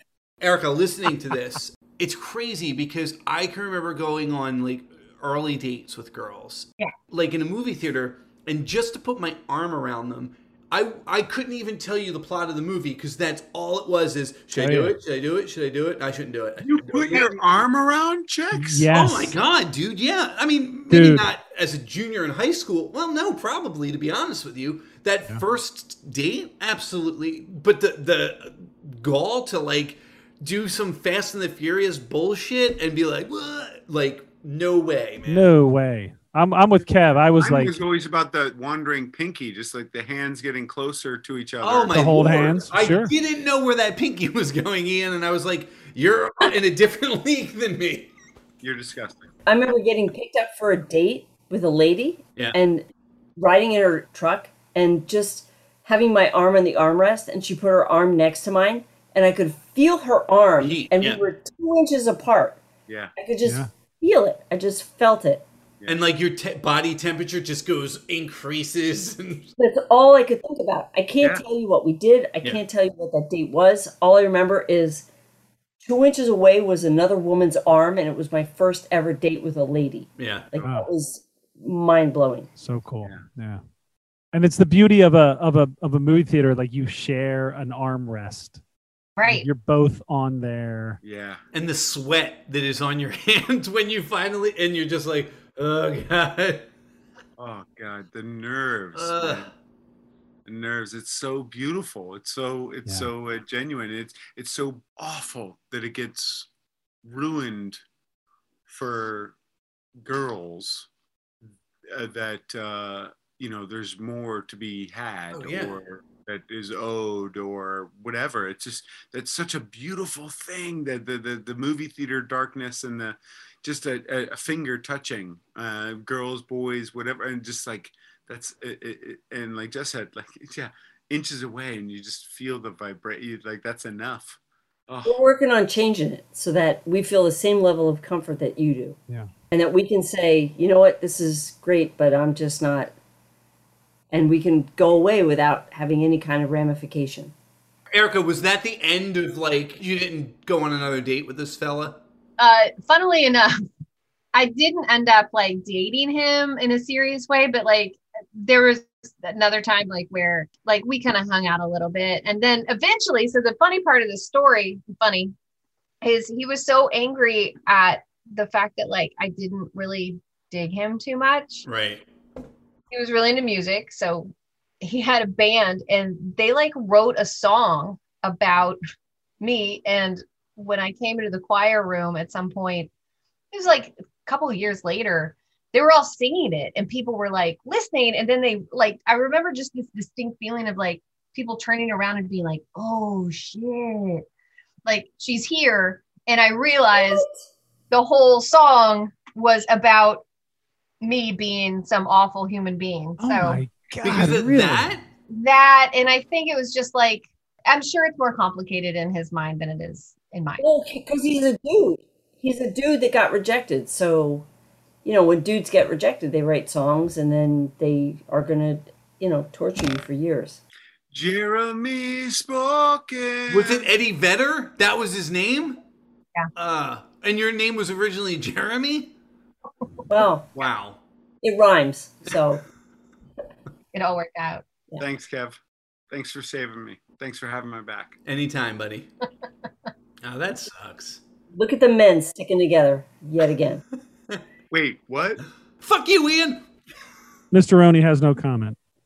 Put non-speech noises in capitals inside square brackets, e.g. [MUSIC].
Erica, listening to this, it's crazy because I can remember going on like early dates with girls, Yeah. like in a movie theater, and just to put my arm around them. I, I couldn't even tell you the plot of the movie because that's all it was is should I Oh, do yeah. it? Should I do it? Should I do it? I shouldn't do it. You put your arm around chicks. Yes. Oh my god, dude. Yeah. I mean, maybe Dude. not as a junior in high school. Well, no, probably to be honest with you. That first date, absolutely. But the the gall to like do some Fast and the Furious bullshit and be like, what? Like, no way, man. No way. I'm I'm with Kev. I was Mine like was always about the wandering pinky, just like the hands getting closer to each other. Oh my To hold lord. hands, I sure. didn't know where that pinky [LAUGHS] was going, Ian, and I was like, you're in a different [LAUGHS] league than me. You're disgusting. I remember getting picked up for a date with a lady Yeah. and riding in her truck and just having my arm on the armrest and she put her arm next to mine and I could feel her arm Yeet, and yeah. we were two inches apart. Yeah. I could just Yeah. feel it. I just felt it. And like your te- body temperature just goes increases [LAUGHS] and That's all I could think about. I can't Yeah. tell you what we did. I Yeah. can't tell you what that date was. All I remember is two inches away was another woman's arm and it was my first ever date with a lady. yeah. Like Wow. that was mind blowing. so cool. Yeah. And it's the beauty of a of a of a movie theater like you share an armrest. Right. You're both on there. Yeah. and the [LAUGHS] sweat that is on your hands when you finally and you're just like oh god Oh God, the nerves, man. Ugh. the nerves. It's so beautiful. It's so it's Yeah. so uh, genuine. It's it's so awful that it gets ruined for girls uh, that uh, you know there's more to be had Oh, yeah. or that is owed or whatever. It's just that's such a beautiful thing that the the, the movie theater darkness and the just a, a- a finger touching uh, girls boys whatever and just like that's it, it, it- and like Jess said like [LAUGHS] yeah inches away and you just feel the vibrate like that's enough We're working on changing it so that we feel the same level of comfort that you do. Yeah. And that we can say, you know what, this is great, but I'm just not. And we can go away without having any kind of ramification. Erica, was that the end of like you didn't go on another date with this fella? uh funnily enough [LAUGHS] i didn't end up like dating him in a serious way but like there was another time like where like we kind of hung out a little bit and then eventually so the funny part of the story funny is he was so angry at the fact that like i didn't really dig him too much Right. he was really into music so he had a band and they like wrote a song about me and when i came into the choir room at some point it was like a couple of years later they were all singing it and people were like listening and then they like i remember just this distinct feeling of like people turning around and being like oh shit like she's here and i realized the whole song was about me being some awful human being Oh so my god! Because of really? that? that and i think it was just like i'm sure it's more complicated in his mind than it is in mine Well, because he's a dude. He's a dude that got rejected. So, you know, when dudes get rejected, they write songs and then they are going to, you know, torture you for years. Jeremy Spoken Was it Eddie Vedder? That was his name? Yeah. Uh, and your name was originally Jeremy? Well, Wow. it rhymes. So, it all worked out Thanks, Kev. Thanks for saving me. Thanks for having my back. Anytime, buddy. [LAUGHS] oh, that sucks. look at the men sticking together yet again. Wait, what? Fuck you, Ian. Mr. Roney has no comment.